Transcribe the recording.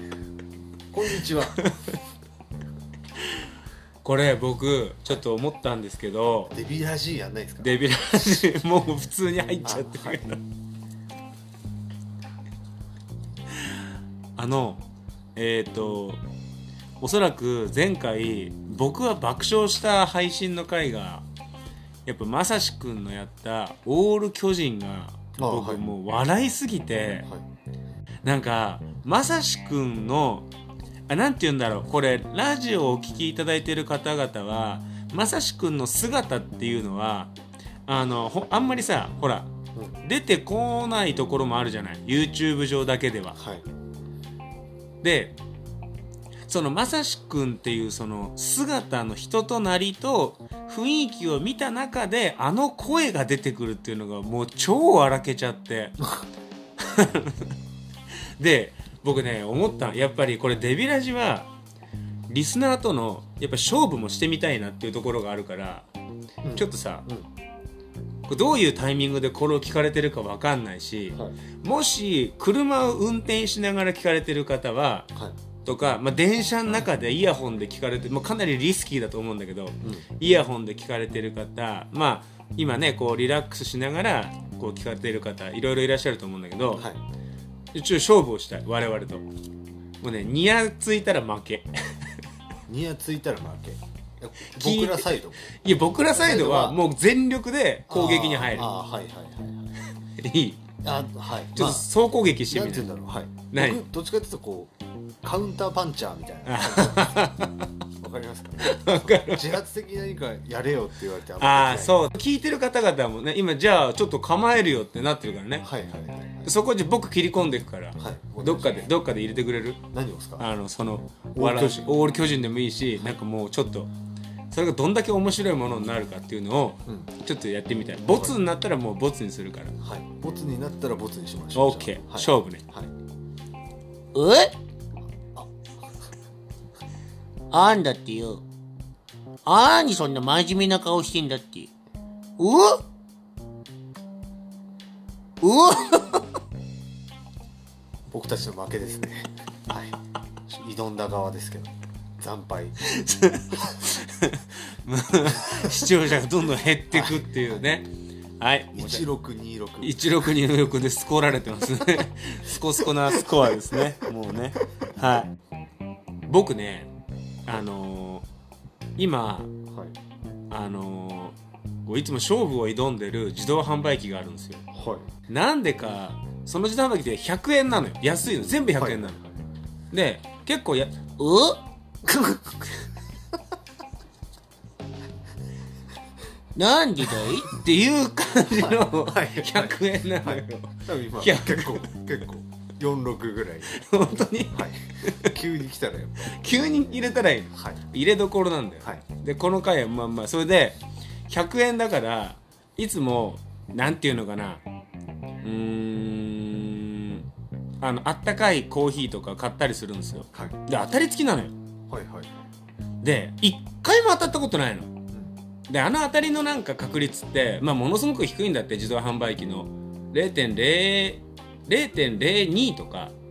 こんにちは。これ僕ちょっと思ったんですけどデビラジーやんないですか？デビラジもう普通に入っちゃってるけどあのえっ、とおそらく前回僕は爆笑した配信の回がやっぱまさしくんのやった「オール巨人」が僕はい。もう笑いすぎて、はい。なんかまさしくんのあなんて言うんだろうこれラジオをお聞きいただいてる方々はまさしくんの姿っていうのはあのほあんまりさほらうん。出てこないところもあるじゃない。YouTube 上だけでは。はい。でそのまさしくんっていうその姿の人となりと雰囲気を見た中であの声が出てくるっていうのがもう超荒けちゃって。で僕ね思ったやっぱりこれデビラジはリスナーとのやっぱ勝負もしてみたいなっていうところがあるから、うん。ちょっとさ、うん。どういうタイミングでこれを聞かれてるか分かんないし、はい。もし車を運転しながら聞かれてる方ははいとか、まあ、電車の中でイヤホンで聞かれてもうかなりリスキーだと思うんだけどうん。イヤホンで聞かれてる方まあ今ねこうリラックスしながらこう聞かれてる方いろいろいらっしゃると思うんだけど、はい。一応勝負をしたい我々と。もうねニヤついたら負け。ニヤついたら負け。僕らサイドも。いや僕らサイドはもう全力で攻撃に入る。あーあーはいはいはいはい。いいあはい。ちょっと総攻撃してなんみてて言うんだろうはい。何僕どっちかっていうとこうカウンターパンチャーみたいな。わかりますか自発的に何かやれよって言われてああうそう。聞いてる方々もね今じゃあちょっと構えるよってなってるからね。はいはいはい。はいそこで僕切り込んでいくから、はい。どっかでどっかで入れてくれる？何をですか？あのそのオール巨人。オール巨人でもいいしなんかもうちょっとそれがどんだけ面白いものになるかっていうのをうん。ちょっとやってみたい。ボツになったらもうボツにするから。はい。ボツになったらボツにしましょう。OK はい。勝負ね。はい。え？あんだってよ。あーにそんな真面目な顔してんだって。う？う？僕たちの負けですね。はい。挑んだ側ですけど惨敗。視聴者がどんどん減っていくっていうね。はい。1626 1626でスコられてますね。スコスコな。スコアですね。もうね。はい。僕ねあのー今はい。あのーこういつも勝負を挑んでる自動販売機があるんですよ。はい。なんでかその自動販売機って100円なのよ。安いの。全部100円なの、で結構やうなんでだい？っていう感じの。はい100円なのよ、多分結構結構。46ぐらい。本当に？はい。急に来たらやっ急に入れたらいいの。ぱはい。入れどころなんだよ、はい。でこの回はまあまあそれで100円だからいつもなんていうのかな。うーん。あのあったかいコーヒーとか買ったりするんですよ。はい。で当たり付きなのよはいはい。で1回も当たったことないの。であの当たりのなんか確率って、まあ、ものすごく低いんだって自動販売機の。0.0 0.02とか。